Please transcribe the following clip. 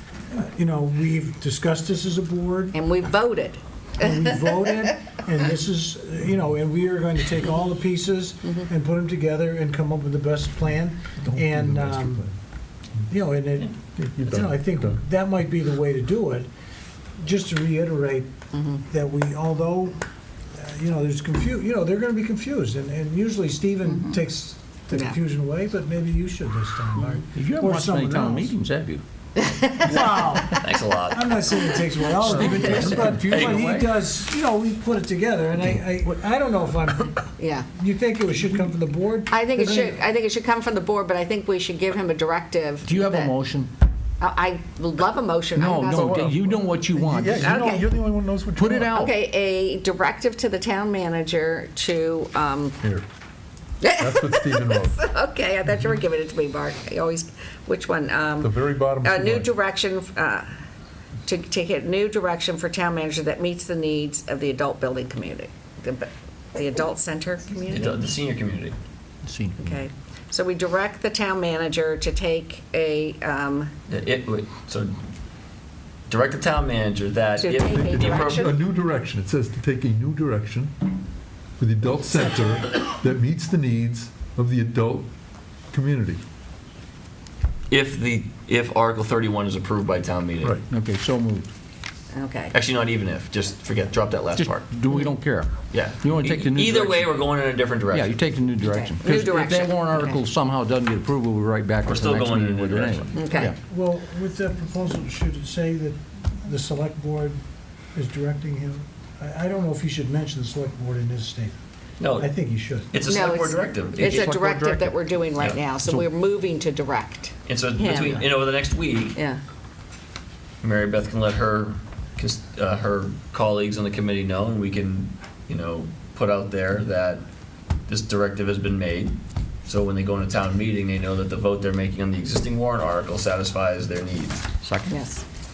uh, you know, we've discussed this as a board, And we voted. and we voted, and this is, uh, you know, and we are going to take all the pieces and put them together and come up with the best plan, and, um, you know, and it, you know, I think that might be the way to do it, just to reiterate Mm-hmm. that we, although, uh, you know, there's confu, you know, they're gonna be confused, and, and usually Stephen takes the Mm-hmm. Yeah. confusion away, but maybe you should this time, Mark. You haven't Or watched many someone town else. meetings, have you? Wow, Thanks a lot. I'm not saying it takes away all of it, but, but he confusion away. does, you know, we put it together, and I, I, I don't know if I'm, Yeah. you think it should come from the board? I think it should, I think it should come from the board, but I think we should give him a directive. Do you have a that- motion? I I love a motion. I No, have- no, you know what you want. Yeah, you know, Okay. you're the only one who knows what you Put want. it out. Okay, a directive to the town manager to, um, Here. That's what Stephen wrote, okay, I thought you were giving it to me, Mark. I always, which one? Um, the very bottom. a two new lines. direction, uh, to take a new direction for town manager that meets the needs of the adult building community, the the adult center community? The, the senior community. See. Okay, so we direct the town manager to take a, um, It, it would- so direct the town manager that To if take a the direction? A appropriate new direction, it says to take a new direction for the adult center that meets the needs of the adult community. if the if Article 31 is approved by town meeting. Right. Okay, so moved. okay, Actually, not even if. Just forget. Drop that last Just part. do, we don't care. Yeah. E- You wanna take the new Either way, direction. we're going in a different Yeah, direction. you take the new direction. Okay, new 'Cause If direction. that warrant article Okay. somehow doesn't get approved, we'll be right back We're at still the next going in meeting the with it direction. anyway. okay. Well, with that proposal, should it say that the select board is directing him? I, I don't know if he should mention the select board in his statement. No, I think he should. it's a No, select board it's- directive. It's It- a Select board directive that directive. we're doing right Yeah. now, so So- we're moving to direct, and so Yeah. between you know over the next week, yeah. Mary Beth can let her cons- uh, her colleagues on the committee know, and we can you know put out there that this directive has been made. So when they go into town meeting, they know that the vote they're making on the existing warrant article satisfies their needs. Second. Yes.